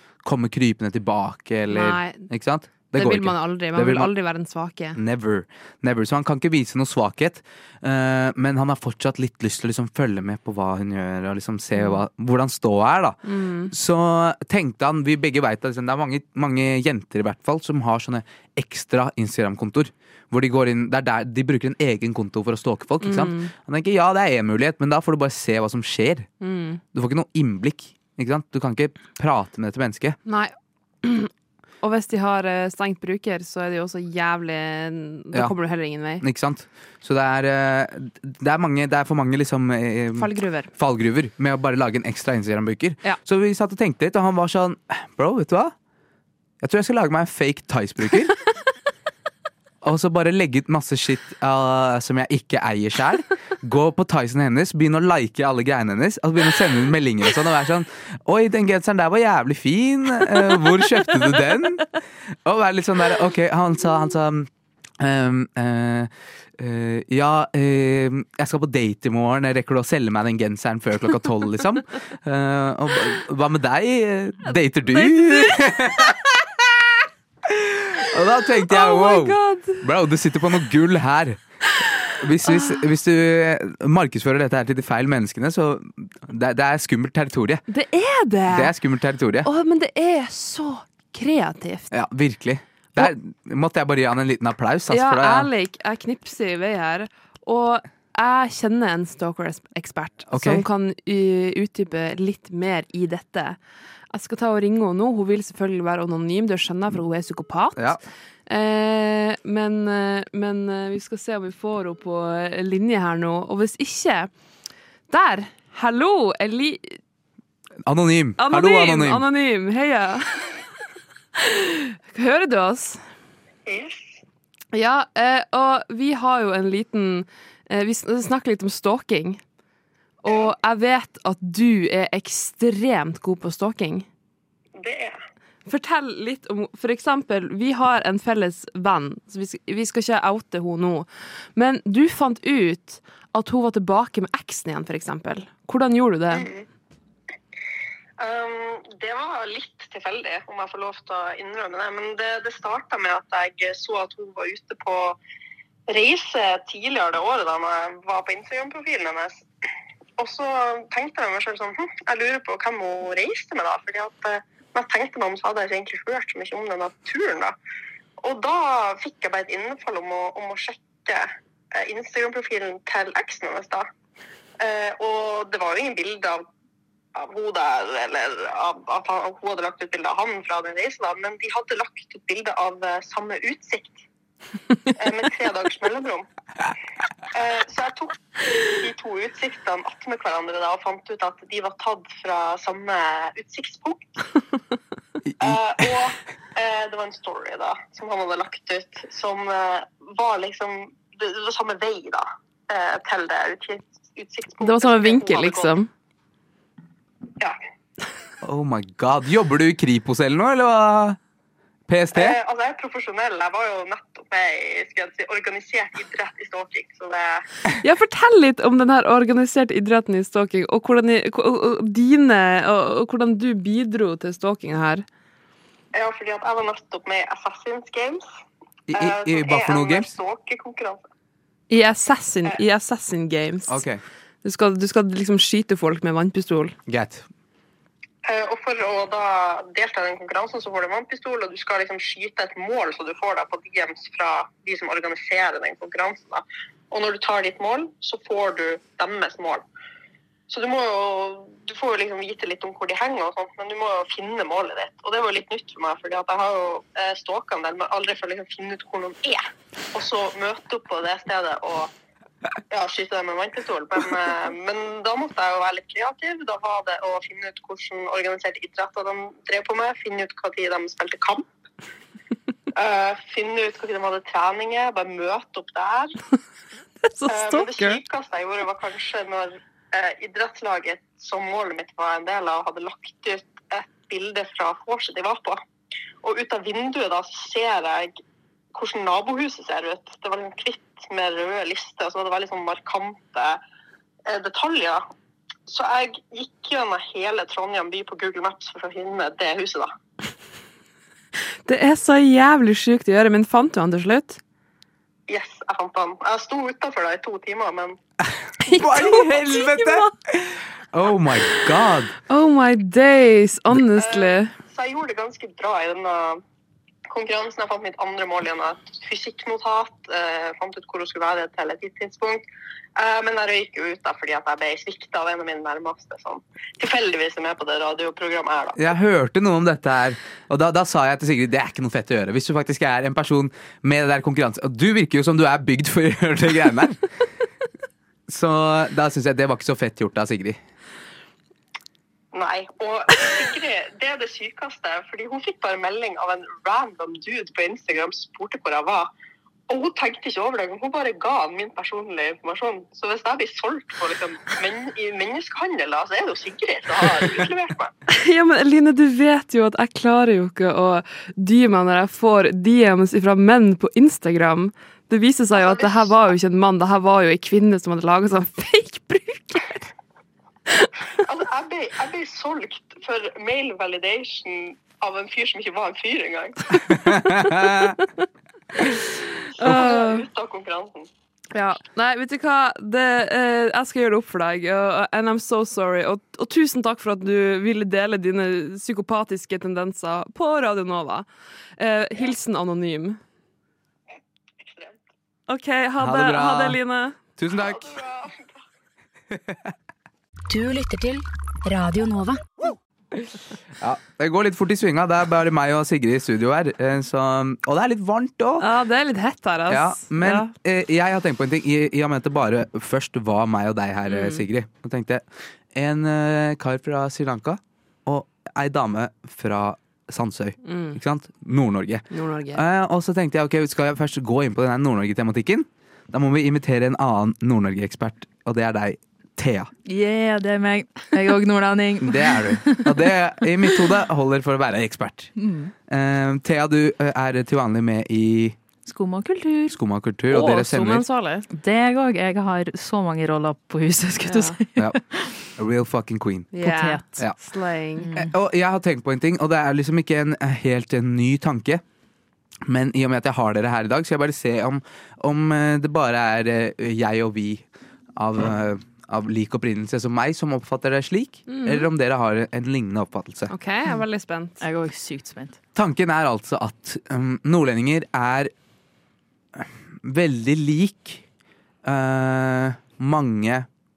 Komme krypende tilbake, eller Nei, Ikke sant? Det, det vil man aldri. Man vil man- aldri være den svake. Never. Never. Så han kan ikke vise noe svakhet. uh, men han har fortsatt litt lyst til å liksom følge med på hva hun gjør, og liksom se hva, hvordan ståa er. da Mm. Så tenkte han, vi begge vet at liksom, det er mange, mange jenter i hvert fall som har sånne ekstra Instagram-kontoer. Hvor de går inn, det er der De bruker en egen konto for å stalke folk. Ikke sant? Han tenker ja, det er en mulighet, men da får du bare se hva som skjer. Mm. Du får ikke noe innblikk. Ikke sant? Du kan ikke prate med dette mennesket. Nei. Og hvis de har eh, stengt bruker, så er det jo også jævlig Da Ja. kommer du heller ingen vei. Ikke sant? Så det er, eh, det er, mange, det er for mange liksom eh, Fallgruver. fallgruver med å bare lage en ekstra Instagram-bruker. Ja. Så vi satt og tenkte litt, og han var sånn Bro, vet du hva? Jeg tror jeg skal lage meg en fake Tice-bruker. og så bare legge ut masse shit uh, som jeg ikke eier sjæl. Gå på Tyson hennes, begynne å like alle greiene hennes. Og begynne å sende ut meldinger og sånn. Og være sånn Oi, den genseren der var jævlig fin. Uh, hvor kjøpte du den? Og være litt sånn der Ok, han sa, han sa um, uh, Uh, ja, uh, jeg skal på date i morgen. Rekker du å selge meg den genseren før klokka tolv, liksom? Eh, og hva- med deg? Dater du? og da tenkte jeg Oh wow, bro, du sitter på noe gull her. Hvis, hvis, hvis du markedsfører dette her til de feil menneskene, så det, det er skummelt territorie. Det er det! Det er skummelt territorie. Oh, men det er så kreativt. Ja, virkelig. Der måtte jeg bare gi han en liten applaus. Altså, ja, det, ærlig, jeg knipser i vei her. Og jeg kjenner en stalker-ekspert okay. som kan y- utdype litt mer i dette. Jeg skal ta og ringe henne nå. Hun vil selvfølgelig være anonym, det skjønner jeg, for hun er psykopat. Ja. Eh, men, eh, men eh, vi skal se om vi får henne på eh, linje her nå. Og hvis ikke Der! Hallo! Eli Anonym. anonym! Hallo, anonym. anonym. Heia! Hører du oss? Yes. Ja, eh, og vi har jo en liten eh, Vi snakker litt om stalking. Og jeg vet at du er ekstremt god på stalking. Det er jeg. Fortell litt om For eksempel, vi har en felles venn. Så vi skal, vi skal ikke oute henne nå. Men du fant ut at hun var tilbake med eksen igjen, for eksempel. Hvordan gjorde du det? Um, det var litt tilfeldig, om jeg får lov til å innrømme det. Men det, det starta med at jeg så at hun var ute på reise tidligere det året da jeg var på Instagram-profilen hennes. Og så tenkte jeg meg selv sånn hm, Jeg lurer på hvem hun reiste med, da. fordi at eh, når jeg tenkte meg om, så hadde jeg ikke egentlig hørt så mye om denne turen. da. Og da fikk jeg bare et innfall om å, om å sjekke eh, Instagram-profilen til eksen hennes. da. Eh, og det var jo ingen bilde av, av hun der, eller av at hun hadde lagt ut bilde av han fra den reisen, da, men de hadde lagt ut bilde av eh, samme utsikt. Eh, med tre dagers mellomrom. Eh, så jeg tok de to utsiktene attmed hverandre da, og fant ut at de var tatt fra samme utsiktspunkt. Eh, og eh, det var en story da, som han hadde lagt ut, som var liksom Det var samme vei da, til det utsiktspunktet. Det var samme vinkel, liksom. Ja. Oh my god. Jobber du i Kripos eller noe, eller hva? PST? Eh, altså, jeg er profesjonell. Jeg var jo nettopp med i skal jeg si, organisert idrett i stalking, så det Ja, Fortell litt om den her organiserte idretten i stalking, og hvordan, og, og, dine, og, og hvordan du bidro til stalkinga her. Ja, fordi at jeg var nettopp med i Assassin's Games. I, eh, i, i som hva for noe games? I Assassin, i Assassin Games. Okay. Du, skal, du skal liksom skyte folk med vannpistol. greit. Eh, Og for å da delta i den konkurransen, så får du vannpistol, og du skal liksom skyte et mål så du får deg på DMs fra de som organiserer den konkurransen. Da. Og når du tar ditt mål, så får du deres mål. Så du må jo du får jo liksom vite litt om hvor de henger, og sånt, men du må jo finne målet ditt. Og det var litt nytt for meg, fordi jeg har jo eh, stalka en del, men aldri for å liksom finne ut hvor noen er. Og så møte opp på det stedet og ja, skyte dem med vannpistol. Men, eh, men da måtte jeg jo være litt kreativ. Da var det å finne ut hvordan organiserte idretter de drev på med. Finne ut når de spilte kamp. Uh, finne ut når de hadde treninger. Bare møte opp der. Det er Så uh, men det kjipeste jeg gjorde, var kanskje når uh, idrettslaget som målet mitt var en del av, hadde lagt ut et bilde fra vorset de var på. Og ut av vinduet da ser jeg hvordan nabohuset ser ut. Det var liksom hvitt med røde lister, og så var det veldig sånn markante eh, detaljer. Så jeg gikk gjennom hele Trondheim by på Google Maps for å finne det huset, da. Det er så jævlig sjukt å gjøre, men fant du han til slutt? Yes, jeg fant han. Jeg sto utafor da i to timer, men Hva i helvete?! Oh my god. Oh my days, honestly. Så jeg gjorde det ganske bra i denne konkurransen. Jeg fant mitt andre mål gjennom et fysikknotat. Jeg fant ut hvor hun skulle være til et gitt tidspunkt. Eh, men jeg røyk ut da fordi at jeg ble svikta av en av mine nærmeste. Som tilfeldigvis er med på det radioprogrammet her, da. Jeg hørte noe om dette her, og da, da sa jeg til Sigrid det er ikke noe fett å gjøre. Hvis du faktisk er en person med det der konkurranse Og du virker jo som du er bygd for å gjøre det greiene der. Så da syns jeg det var ikke så fett gjort av Sigrid. Nei. Og Sigrid, det er det sykeste. fordi hun fikk bare melding av en random dude på Instagram som spurte hvor jeg var. Og hun tenkte ikke over det, hun bare ga min personlige informasjon. Så hvis jeg blir solgt på liksom, men, i menneskehandel, så er det jo Sigrid som har utlevert meg. Ja, men Line, du vet jo at jeg klarer jo ikke å dy meg når jeg får DMs fra menn på Instagram. Det viser seg jo at det her var jo ikke en mann, det her var jo ei kvinne som hadde laga sånn fake bruker. Altså, jeg ble, jeg ble solgt for mail validation av en fyr som ikke var en fyr engang. Av konkurransen. Ja. Nei, vet du hva, det, eh, jeg skal gjøre det opp for deg, og, and I'm so sorry. Og, og tusen takk for at du ville dele dine psykopatiske tendenser på Radio Nova. Eh, hilsen anonym. Ekstremt. OK, ha, Ha det, det ha det, Line. Tusen takk. Bra. Du lytter til Radio Nova. Ja, det går litt fort i svinga. Det er bare meg og Sigrid i studio her. eh, Så, og det er litt varmt òg. Ja, det er litt hett her, altså. Ja, men Ja. eh, jeg har tenkt på en ting. I, I og med at det bare først var meg og deg her, Mm. eh, Sigrid. Så tenkte jeg en eh, kar fra Sri Lanka og ei dame fra Sandsøy. Mm. Ikke sant? Nord-Norge. Nord-Norge. Eh, og så tenkte jeg ok, skal jeg først gå inn på den Nord-Norge-tematikken? Da må vi invitere en annen Nord-Norge-ekspert, og det er deg, Thea. Yeah, det er meg. Jeg er òg nordlanding. Det er du. Og det i mitt hode holder for å være ekspert. Mm. Uh, Thea, du eh, er til vanlig med i Skum og kultur. Skumma kultur, og Og dere sender er jeg òg. Jeg har så mange roller på huset, skulle du Ja. si. ja, A real fucking queen. Yeah. Potet. Ja. Slang. Mm. Og jeg har tenkt på en ting, og det er liksom ikke en eh, helt en ny tanke. Men i og med at jeg har dere her i dag, skal jeg bare se om, om eh, det bare er eh, jeg og vi av, eh, av lik opprinnelse som meg som oppfatter det slik, eller om dere har en lignende oppfattelse. OK, jeg er veldig spent. Jeg er sykt spent. Tanken er altså at um, nordlendinger er eh, veldig lik uh, mange